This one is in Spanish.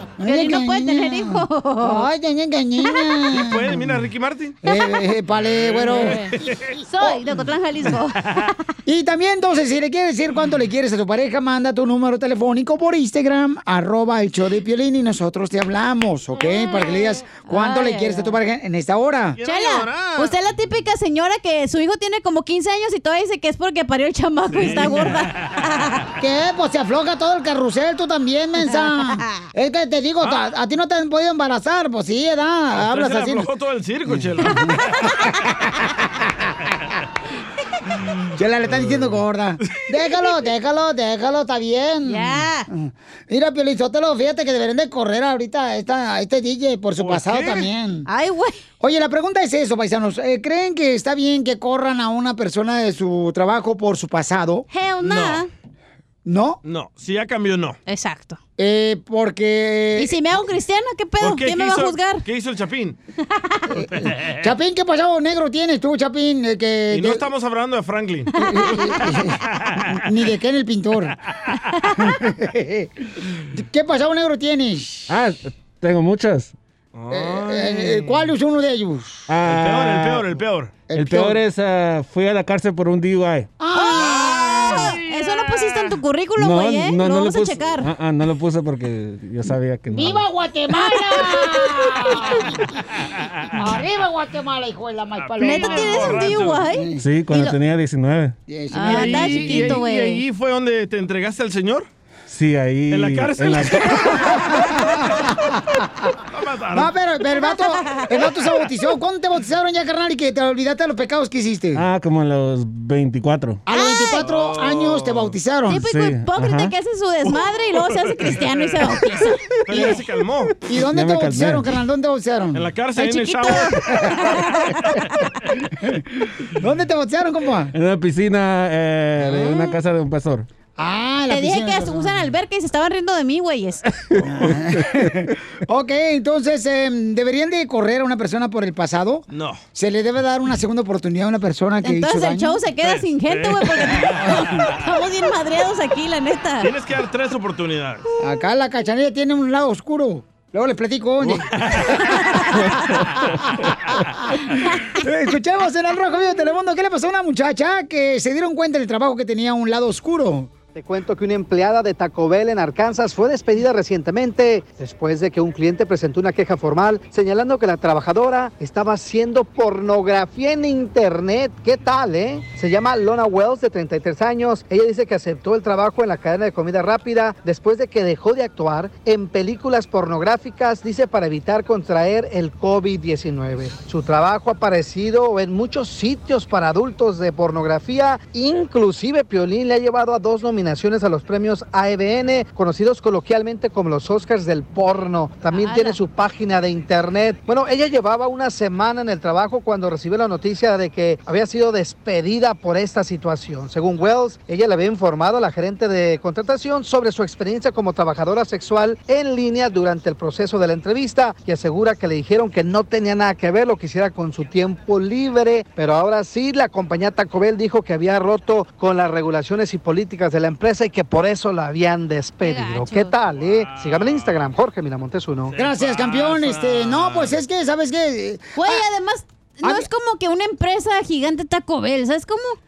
Piolín no puede tener hijos. Ay, niña, que niña. Pues, mira, Ricky Martin. Eh, eh, pale, güero. Oh. Soy de Ocotlán, Jalisco. Y también, entonces, si le quieres decir cuánto le quieres a tu pareja, manda tu número telefónico por Instagram, arroba el show de Piolín, y nosotros te hablamos, ¿ok? Para que le digas cuánto Ay, le quieres a tu pareja en esta hora. Chela, usted es la típica señora que su hijo tiene como 15 años y todavía dice que es porque parió el chamaco y está gorda. ¿Qué? Pues se afloja todo el carrusel, tú también, mensa. Es que te digo, Ah. a, a ti no te han podido embarazar, pues sí, edad, hablas así. aflojó todo el circo, chela. Chela, le están diciendo gorda. Déjalo, déjalo, déjalo, está bien. Ya. Mira, Piolín Sotelo, fíjate que deberían de correr ahorita a, esta- a este DJ por su pasado qué? también. Ay, güey. Oye, la pregunta es eso, paisanos. Eh, ¿Creen que está bien que corran a una persona de su trabajo por su pasado? Hell nah. ¿No? No, si ya cambió, no. Exacto. Eh, porque... ¿Y si me hago cristiana? ¿Qué pedo? ¿Por qué? ¿Quién me ¿Qué va a hizo- juzgar? ¿Qué hizo el Chapín? Chapín, ¿qué pasado negro tienes tú, Chapín? Eh, que Y no de- estamos hablando de Franklin. Ni de qué en el pintor. ¿Qué pasado negro tienes? Ah, tengo muchas. Eh, eh, ¿Cuál es uno de ellos? Ah, el peor. El peor es, ah, fui a la cárcel por un DUI. Ah, Eso no pusiste en tu currículum, güey, ¿eh? lo le vamos a puse- checar. Ah, ah, no lo puse porque yo sabía que no. ¡Viva Guatemala! ¡Arriba Guatemala, hijo de la más paloma! ¿Neta tienes un DUI? Sí, cuando Mira. tenía 19. Ah, Y está ahí- chiquito, y ahí- güey. ¿Y ahí fue donde te entregaste al señor? Sí, ahí. ¿En la cárcel? en la- No, pero, pero el vato, el vato se bautizó. ¿Cuándo te bautizaron ya, carnal? Y que te olvidaste de los pecados que hiciste. ah, como en los 24. A los 24 años te bautizaron. Típico Sí, pues, hipócrita ajá. que hace su desmadre y luego se hace cristiano y se bautiza. Pero ya se calmó. ¿Y dónde Ya me te calmé. bautizaron, carnal? ¿Dónde te bautizaron? En la cárcel, Ay, en el chiquito. ¿Dónde te bautizaron, compa? En una piscina eh, de una casa de un pastor. Ah, Te dije que se usan alberca y se estaban riendo de mí, güeyes. Ok, entonces, eh, ¿deberían de correr a una persona por el pasado? No. ¿Se le debe dar una segunda oportunidad a una persona que Entonces hizo el show se Pues, queda sin gente, güey, porque estamos bien madreados aquí, la neta. Tienes que dar tres oportunidades. Acá la cachanilla tiene un lado oscuro. Luego les platico. oye. Escuchemos en el Rojo Vivo de Telemundo. ¿Qué le pasó a una muchacha que se dieron cuenta del trabajo que tenía un lado oscuro? Te cuento que una empleada de Taco Bell en Arkansas fue despedida recientemente después de que un cliente presentó una queja formal señalando que la trabajadora estaba haciendo pornografía en internet. ¿Qué tal, eh? Se llama Lona Wells de 33 años. Ella dice que aceptó el trabajo en la cadena de comida rápida después de que dejó de actuar en películas pornográficas, dice para evitar contraer el COVID-19. Su trabajo ha aparecido en muchos sitios para adultos de pornografía, inclusive Piolín le ha llevado a dos nominaciones a los premios AEBN, conocidos coloquialmente como los Oscars del porno. También ¡Hala! tiene su página de internet. Bueno, ella llevaba una semana en el trabajo cuando recibió la noticia de que había sido despedida por esta situación. Según Wells, ella le había informado a la gerente de contratación sobre su experiencia como trabajadora sexual en línea durante el proceso de la entrevista y asegura que le dijeron que no tenía nada que ver lo que hiciera con su tiempo libre. Pero ahora sí, la compañía Taco Bell dijo que había roto con las regulaciones y políticas de la empresa y que por eso la habían despedido. ¿Qué tal, eh? Sígame en Instagram, Jorge Miramontes uno. Gracias, campeón. Este, no, pues es que, ¿sabes qué? Ah, Güey, además, no es como que una empresa gigante Taco Bell, ¿sabes cómo?